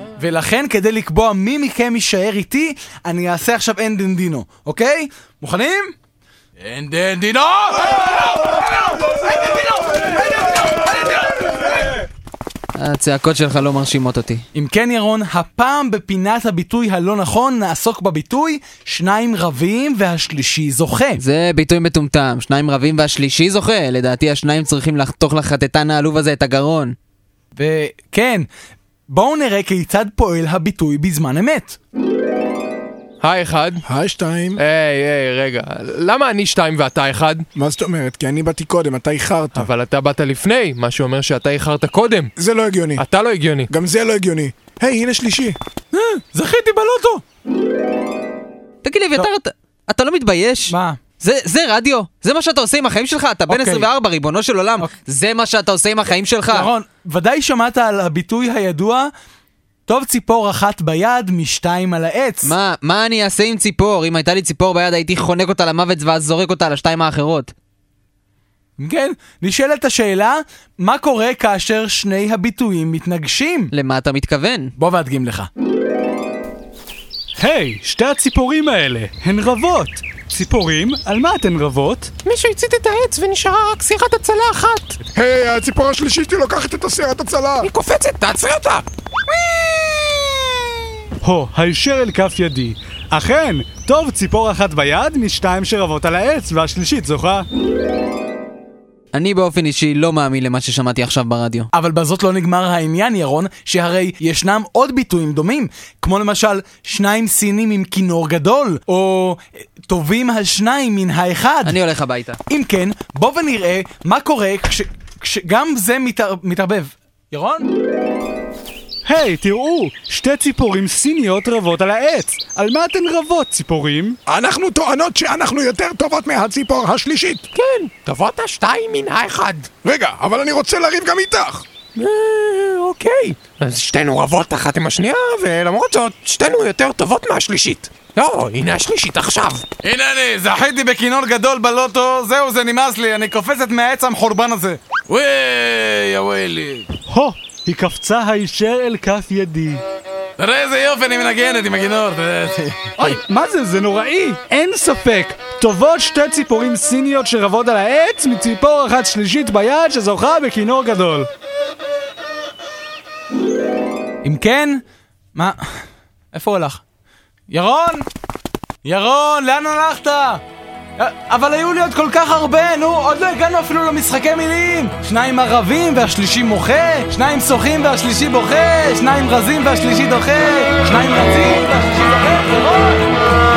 ולכן, כדי לקבוע מי מכם יישאר איתי, אני אעשה עכשיו אין דין דינו, אוקיי? מוכנים? אין דין דינו! הצעקות שלך לא מרשימות אותי. אם כן, ירון, הפעם בפינת הביטוי הלא נכון נעסוק בביטוי שניים רבים והשלישי זוכה. זה ביטוי מטומטם, שניים רבים והשלישי זוכה. לדעתי השניים צריכים לחתוך לחטטן העלוב הזה את הגרון. וכן, בואו נראה כיצד פועל הביטוי בזמן אמת. היי אחד. היי שתיים. היי, היי, רגע. למה אני שתיים ואתה אחד? מה זאת אומרת? כי אני באתי קודם, אתה איחרת. אבל אתה באת לפני, מה שאומר שאתה איחרת קודם. זה לא הגיוני. אתה לא הגיוני. גם זה לא הגיוני. היי, הנה שלישי. זכיתי בלוטו! תגיד לי, אביתר, אתה- אתה לא מתבייש? מה? זה, זה רדיו? זה מה שאתה עושה עם החיים שלך? אתה בן אוקיי. 24, ריבונו של עולם. אוקיי. זה מה שאתה עושה עם החיים שלך? נכון. ירון, ודאי שמעת על הביטוי הידוע, טוב ציפור אחת ביד משתיים על העץ. מה, מה אני אעשה עם ציפור? אם הייתה לי ציפור ביד הייתי חונק אותה למוות ואז זורק אותה על השתיים האחרות. אם כן, נשאלת השאלה, מה קורה כאשר שני הביטויים מתנגשים? למה אתה מתכוון? בוא ואדגים לך. היי, שתי הציפורים האלה, הן רבות. ציפורים? על מה אתן רבות? מישהו הצית את העץ ונשארה רק סירת הצלה אחת. היי, הציפור השלישית היא לוקחת את הסירת הצלה. היא קופצת, תעצרי אותה! הו, הישר אל כף ידי. אכן, טוב ציפור אחת ביד משתיים שרבות על העץ, והשלישית זוכה. אני באופן אישי לא מאמין למה ששמעתי עכשיו ברדיו. אבל בזאת לא נגמר העניין, ירון, שהרי ישנם עוד ביטויים דומים, כמו למשל, שניים סינים עם כינור גדול, או אה, טובים השניים מן האחד. אני הולך הביתה. אם כן, בוא ונראה מה קורה כש... כשגם זה מתער... מתערבב. ירון? היי, תראו, שתי ציפורים סיניות רבות על העץ. על מה אתן רבות, ציפורים? אנחנו טוענות שאנחנו יותר טובות מהציפור השלישית. תבואת שתיים כן, מן האחד. רגע, אבל אני רוצה לריב גם איתך. אוקיי. אז שתינו רבות אחת עם השנייה, ולמרות זאת, שתינו יותר טובות מהשלישית. לא, הנה השלישית עכשיו. הנה אני, זכיתי בכינור גדול בלוטו, זהו, זה נמאס לי, אני קופצת מהעץ המחורבן הזה. וואי, הווילי. הו, היא קפצה הישר אל כף ידי. תראה איזה יופי אני מנגנת עם הכינור. אוי, מה זה? זה נוראי! אין ספק! טובות שתי ציפורים סיניות שרבות על העץ, מציפור אחת שלישית ביד שזוכה בכינור גדול. אם כן, מה? איפה הוא הלך? ירון! ירון, לאן הלכת? אה, אבל היו לי עוד כל כך הרבה, נו, עוד לא הגענו אפילו למשחקי מילים! שניים ערבים והשלישי מוחה, שניים שוחים והשלישי בוכה, שניים רזים והשלישי דוחה, שניים רצים והשלישי דוחה.